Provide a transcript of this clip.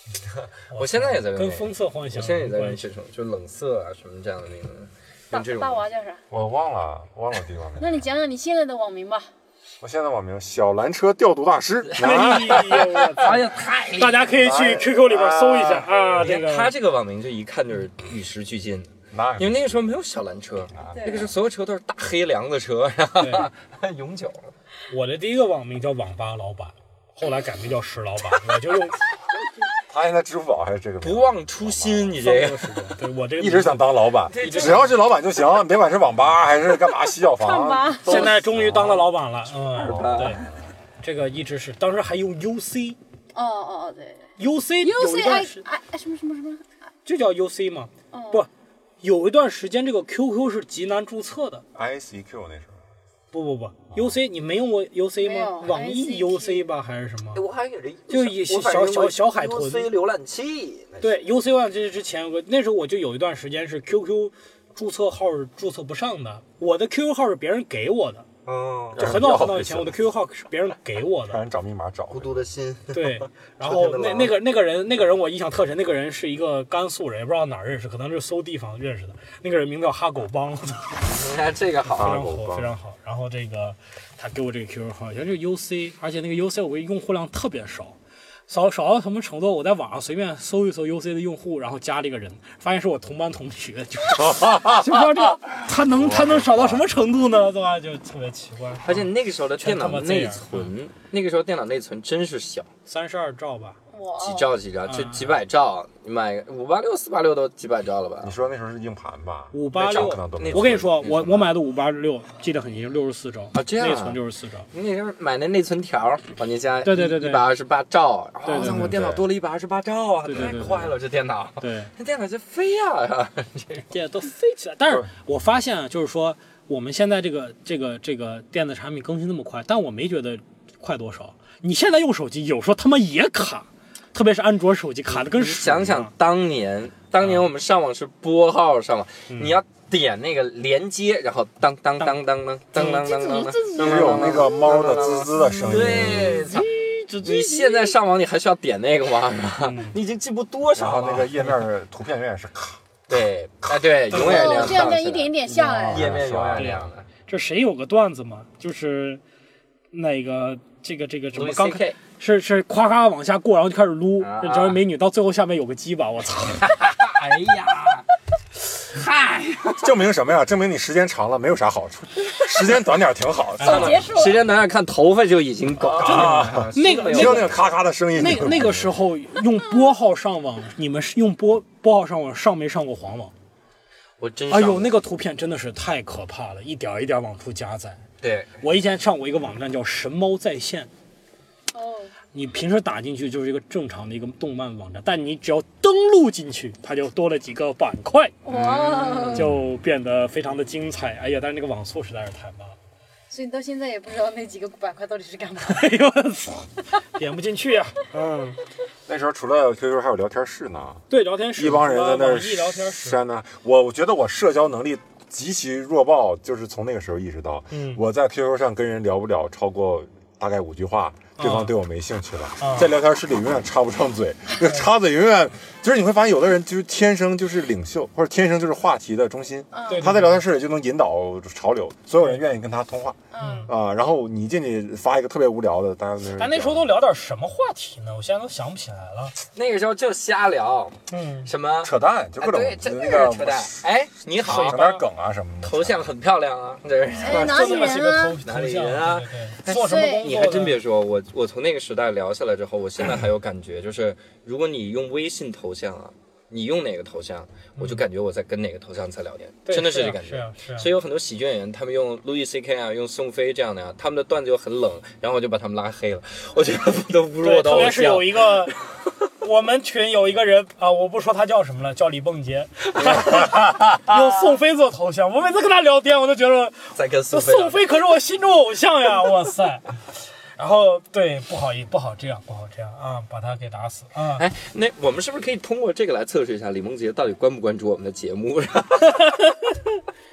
我现在也在用那跟个，风色幻我想现在有也在用 关系。这种，就冷色啊什么这样的那个，大用这种大娃叫啥？我忘了，忘了第一个网名。那你讲讲你现在的网名吧。我现在网名小蓝车调度大师。啊 哎呦我操！哎呀，太厉害了大家可以去 QQ 里边搜一下啊，这个他这个网名就一看就是与时俱进的，啊那因为那个时候没有小蓝车，那个时候所有车都是大黑梁子车，然后 永久了。我的第一个网名叫网吧老板，后来改名叫石老板，我就用他现在支付宝还是这个名字不忘初心，你这这个个时间，对我这个一直想当老板，只要是老板就行，别管是网吧还是干嘛洗 脚看房吧。现在终于当了老板了，嗯，对，这个一直是，当时还用 UC。哦哦哦，对 UC 有一段时，UC I I 哎什么什么什么？就叫 UC 嘛，哦不，有一段时间这个 QQ 是极难注册的， ICQ 那时候不不不，UC 你没用过 UC 没吗有？网易 ICQ UC 吧还是什么？哎我还有这就是一小小小小海豚 UC 浏览器，那是对，UC One 这之前有个，那时候我就有一段时间是 QQ 注册号是注册不上的，我的 QQ 号是别人给我的，嗯，就很早很早以前我的 QQ 号是别人给我让的。人找密码找孤独的 心，对，然春后天的那狼那个那个人那个人我印象特深，那个人是一个甘肃人，也不知道哪儿认识，可能是搜地方认识的。那个人名叫哈狗帮，你看哎这个好，非啊常狗好，帮非常好。然后这个他给我这个 QQ 号，原来是 UC，而且那个 UC 我用户量特别少，少少到什么程度？我在网上随便搜一搜 UC 的用户，然后加了一个人，发现是我同班同学，就是 就不知道这个他能他能少到什么程度呢？对吧？就特别奇怪。而且那个时候的电脑全他妈这内样嗯存，那个时候电脑内存真是小，三十二兆吧，哇几哦，兆几兆，就嗯几百兆，你买个五八六、四八六都几百兆了吧你？说那时候是硬盘吧？ 586那时候可能都没有我跟你说，那我我买的五八六，记得很清，六十四兆啊这样啊内存六十四兆。你那时候买那内存条，往你家对对对对一百二十八兆，啊对对我操，对我电脑多了一百二十八兆啊，对对太对对快了，这电脑， 对，这电脑就飞呀！这都飞起来。但是我发现啊，就是说我们现在这个这个这个电子产品更新那么快，但我没觉得快多少。你现在用手机，有时候他妈也卡，特别是安卓手机卡的跟你屎一想样想当年，当年我们上网是拨号上网，你要点那个连接，然后当当当当当当当当当当，只有那个猫的滋滋的声音，对，操！这这你现在上网你还需要点那个吗？ 你已经进步多然少后了？那个页面儿图片永远是卡。对，啊对，永远那哦样，这样荡这起样一来嗯点一点下来，页面永远那样的。这谁有个段子嘛？就是那个这个这个什么 Louis 刚开 CK 是是夸夸往下过，然后就开始撸，啊这这位美女到最后下面有个鸡巴，我操！哎呀，嗨，证明什么呀？证明你时间长了没有啥好处，时间短点儿挺好的。早哦结束了 时间短点看头发就已经够，啊， 那个听那到个那个咔咔的声音，那个那个时候用拨号上网，你们是用拨拨号上网上没上过黄网？我真哎呦，那个个图片真的是太可怕了，一点儿一点儿往出加载。对，我以前上过一个网站叫神猫在线，哦，你平时打进去就是一个正常的一个动漫网站，但你只要登录进去，它就多了几个板块，嗯哇，哦就变得非常的精彩。哎呀，但是那个网速实在是太慢了，所以你到现在也不知道那几个板块到底是干嘛。哎呦我操，点不进去呀、嗯，那时候除了 QQ 还有聊天室呢，对，聊天室一帮人在那网儿易聊天室，删呢。我我觉得我社交能力极其弱爆，就是从那个时候意识到，嗯我在 QQ 上跟人聊不了超过大概五句话。对方对我没兴趣了，啊在聊天室里永远插不上 嘴，那插嘴永远就是你会发现，有的人就是天生就是领袖，或者天生就是话题的中心，嗯对他在聊天室里就能引导潮流，所有人愿意跟他通话嗯，啊、然后你进去发一个特别无聊的，大家在咱那时候都聊点什么话题呢？我现在都想不起来了。那个时候就瞎聊，嗯，什么扯淡，就哎各种、对，真的那个是扯淡。哎，你好，整点梗啊什么的。头像很漂亮啊，这是。哎，哪里这么是人个啊头？哪里头像人啊对对哎对做什么工作的？你还真别说，我我从那个时代聊下来之后，我现在还有感觉，就是如果你用微信头像啊，你用哪个头像，我就感觉我在跟哪个头像在聊天，嗯对，真的是这啊感是觉。啊，是啊。所以有很多喜剧演员，他们用 Louis C K 啊，用宋飞这样的啊，他们的段子又很冷，然后我就把他们拉黑了，我觉得不都侮辱对，我的特偶别是像有。一个，我们群有一个人啊，我不说他叫什么了，叫李 梦洁，用宋飞做头像。我每次跟他聊天，我都觉得在跟宋这飞聊宋飞可是我心中偶像呀，哇 塞！然后对，不好意，不好这样，不好这样啊，把他给打死啊！哎，那我们是不是可以通过这个来测试一下李梦洁到底关不关注我们的节目？